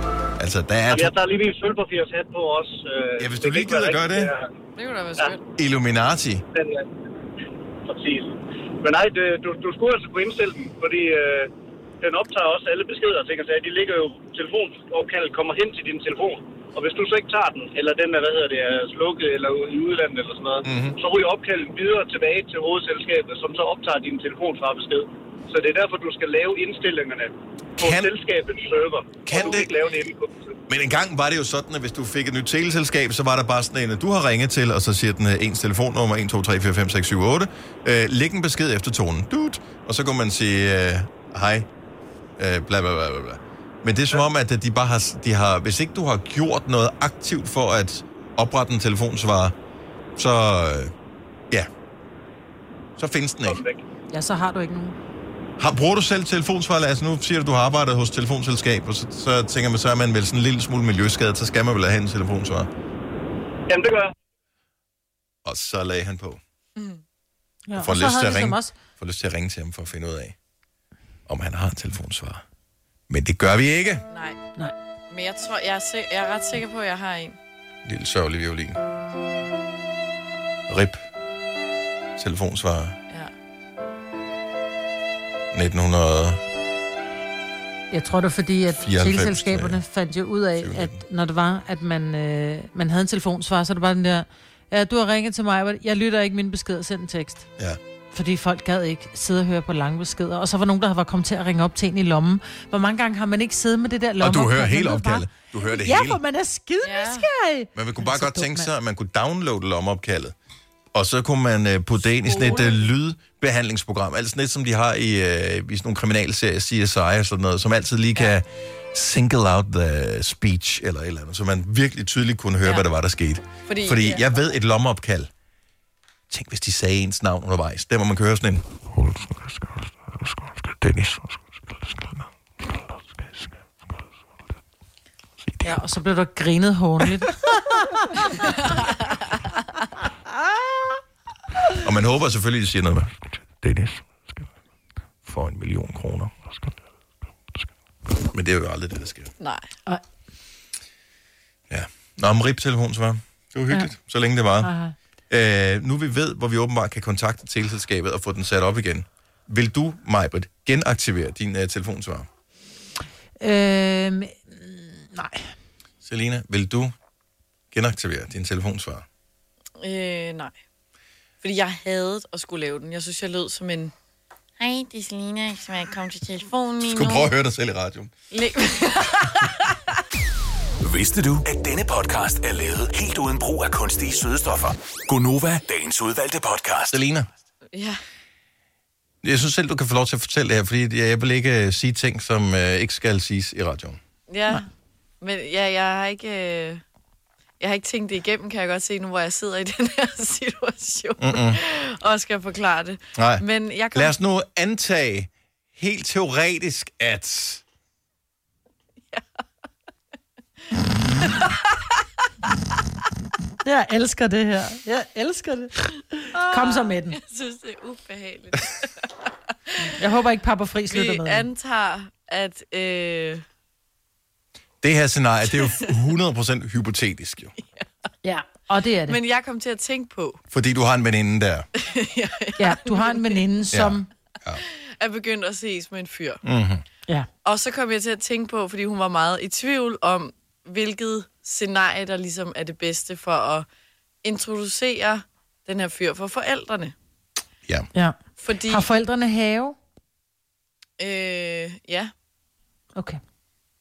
Altså, der er Jamen, jeg tager lige min sølvpapirshat på også. Øh, Ja, hvis du lige gider gøre det. Det kunne da være skønt. Illuminati. Den, ja. Præcis. Men nej, det, du, du skulle altså kunne indstille den, fordi øh, den optager også alle beskeder og ting og sager. De ligger jo, telefonopkaldet kommer hen til din telefon. Og hvis du så ikke tager den, eller den er, hvad hedder det, er slukket eller ude i udlandet eller sådan noget, mm-hmm. så ryger opkaldet videre tilbage til hovedselskabet, som så optager din telefonsvarbesked. Så det er derfor, du skal lave indstillingerne på kan, selskabets server. Kan og du det? ikke lave det inde på Men engang var det jo sådan, at hvis du fik et nyt teleselskab, så var der bare sådan en, at du har ringet til, og så siger den øh, ens telefonnummer, 1, 2, 3, 4, 5, 6, 7, 8. Øh, læg en besked efter tonen. Dut. Og så kunne man sige, øh, hej, øh, bla, bla, bla, bla, bla. Men det er som om, at øh, de bare har, de har, hvis ikke du har gjort noget aktivt for at oprette en telefonsvarer, så, øh, ja, så findes den ikke. Ja, så har du ikke nogen. Har, bruger du selv telefonsvar? Altså nu siger du, du har arbejdet hos telefonselskab, og så, så tænker man, så er man vel sådan en lille smule miljøskadet, så skal man vel have en telefonsvar. Jamen, det gør jeg. Og så lagde han på. Ja, får og så lyst havde vi som til at Ligesom ringe. Også, Får lyst til at ringe til ham for at finde ud af, om han har en telefonsvar. Men det gør vi ikke. Nej. Nej. Men jeg tror, jeg er, sik- jeg er ret sikker på, at jeg har en. Lille sørgelig violin. Rip. Telefonsvarer. Ja. 1900. jeg tror det var fordi, at 94, teleselskaberne fandt jo ud af, at når det var, at man, øh, man havde en telefonsvar, så er det bare den der, ja, du har ringet til mig, jeg lytter ikke min besked og send en tekst. Ja. Fordi folk gad ikke sidde og høre på lange beskeder. Og så var nogen, der var kommet til at ringe op til en i lommen. Hvor mange gange har man ikke siddet med det der lomme? Og du hører hele opkaldet. Du hører det ja, hele. for man er skide nysgerrig. Men man kunne bare godt tænke sig, at man kunne downloade lommeopkaldet. Og så kunne man øh, putte det ind i sådan et øh, lydbehandlingsprogram. Altså sådan et, som de har i, øh, i sådan nogle kriminalserier, CSI og sådan noget, som altid lige kan single out the speech eller et eller andet. Så man virkelig tydeligt kunne høre, ja. hvad der var, der skete. Fordi- Fordi, Fordi Ja. jeg ved et lommeopkald. Tænk, hvis de sagde ens navn undervejs. Der, hvor man kan høre sådan en... Dennis. Ja, og så blev der grinet håndligt. Og man håber selvfølgelig, at de siger noget med... Dennis skal få en million kroner. Men det er jo aldrig det, der sker. Nej. Nå, om rip-telefon, svar. Det var hyggeligt, ja. så længe det var. Aha. Øh, nu vi ved, hvor vi åbenbart kan kontakte teleselskabet og få den sat op igen. Vil du, Majbrit, genaktivere din uh, telefonsvar? øhm, nej. Selina, vil du genaktivere din telefonsvar? Øh, nej. Fordi jeg havde at skulle lave den. Jeg synes, jeg lød som en... Hej, det er Selina. Som jeg kom til telefonen lige Du nu. skulle prøve at høre dig selv i radioen. Vidste du, at denne podcast er lavet helt uden brug af kunstige sødestoffer? Gonova, dagens udvalgte podcast. Selina, ja. jeg synes selv, du kan få lov til at fortælle det her, fordi jeg jeg vil ikke uh, sige ting, som uh, ikke skal siges i radioen. Ja, men ja, jeg har ikke... Øh... Jeg har ikke tænkt det igennem, kan jeg godt se nu, hvor jeg sidder i den her situation Mm-mm. og skal forklare det. Nej. Men jeg kom... Lad os nu antage helt teoretisk, at... Jeg elsker det her. Jeg elsker det. Kom så med den. Jeg synes, det er ubehageligt. Jeg håber ikke, Papa Friis lytter Vi med. antager, at... Øh... Det her scenarie, det er jo 100% hypotetisk, jo. Ja, og det er det. Men jeg kom til at tænke på, Fordi du har en veninde der. Ja, du har en veninde, som... at begynde at ses med en fyr. Mm-hmm. Ja. Og så kom jeg til at tænke på, fordi hun var meget i tvivl om, hvilket scenarie, der ligesom er det bedste for at introducere den her fyr for forældrene. ja. Fordi, Har forældrene have? øh, ja. Okay.